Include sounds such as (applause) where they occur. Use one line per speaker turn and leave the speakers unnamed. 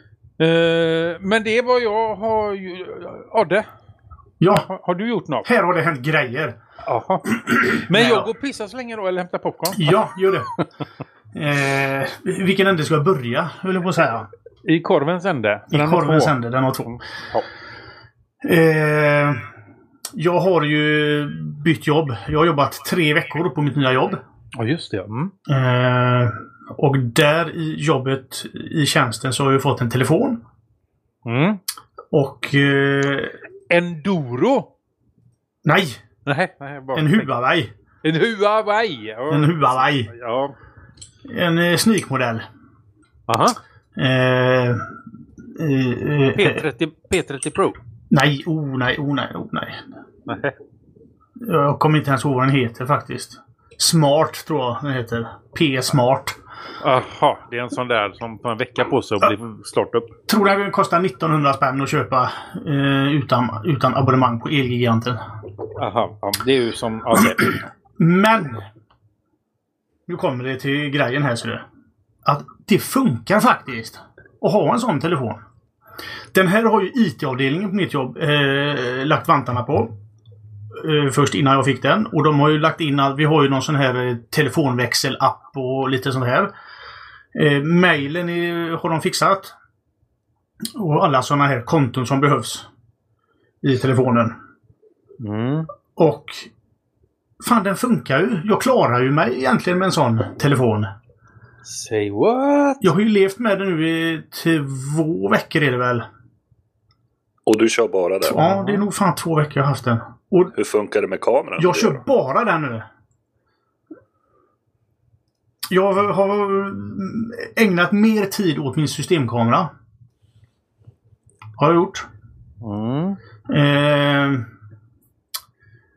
Eh, men det är vad jag har... ju- Adde,
ja,
har, har du gjort något?
här har det hänt grejer.
Jaha. (clears throat) Men
Ja.
jag går och pissar så länge då, eller hämtar popcorn.
Ja, gör det. Eh, vilken ände ska jag börja, höll jag på att säga.
I korvens ände.
I korvens ände, den har två.
Ja.
Eh, jag har ju bytt jobb. Jag har jobbat tre veckor på mitt nya jobb.
Ja, just det. Mm.
Eh, och där i jobbet, i tjänsten, så har jag fått en telefon.
Mm.
Och... Eh,
Enduro?
nej!
Nej, nej bara
En Huawei.
En Huawei. Ja.
En Huawei.
Ja.
En eh, sneakmodell.
Aha.
Eh, eh, eh,
P30, P30 Pro.
nej, oh nej, oh nej, oh nej.
Nej.
Jag kommer inte ens ihåg vad den heter faktiskt. Smart tror jag den heter. P-smart.
Aha, det är en sån där som tar en vecka på sig att bli startup.
Tror den kostar 1900 spänn att köpa eh, utan, utan abonnemang på Elgiganten.
Aha, ja, det är ju som... Det.
Men! Nu kommer det till grejen här ser du. Att det funkar faktiskt att ha en sån telefon. Den här har ju IT-avdelningen på mitt jobb eh, lagt vantarna på. Eh, först innan jag fick den. Och de har ju lagt in att vi har ju någon sån här eh, telefonväxel-app och lite sånt här. Eh, mailen är, har de fixat. Och alla såna här konton som behövs i telefonen.
Mm.
Och Fan, den funkar ju. Jag klarar ju mig egentligen med en sån telefon.
Say what?
Jag har ju levt med den nu i två veckor är det väl?
Och du kör bara den?
Ja, det är nog fan två veckor jag har haft den. Och
Hur funkar det med kameran?
jag kör bara den nu. Jag har ägnat mer tid åt min systemkamera. Har jag gjort.
Mm.
Eh,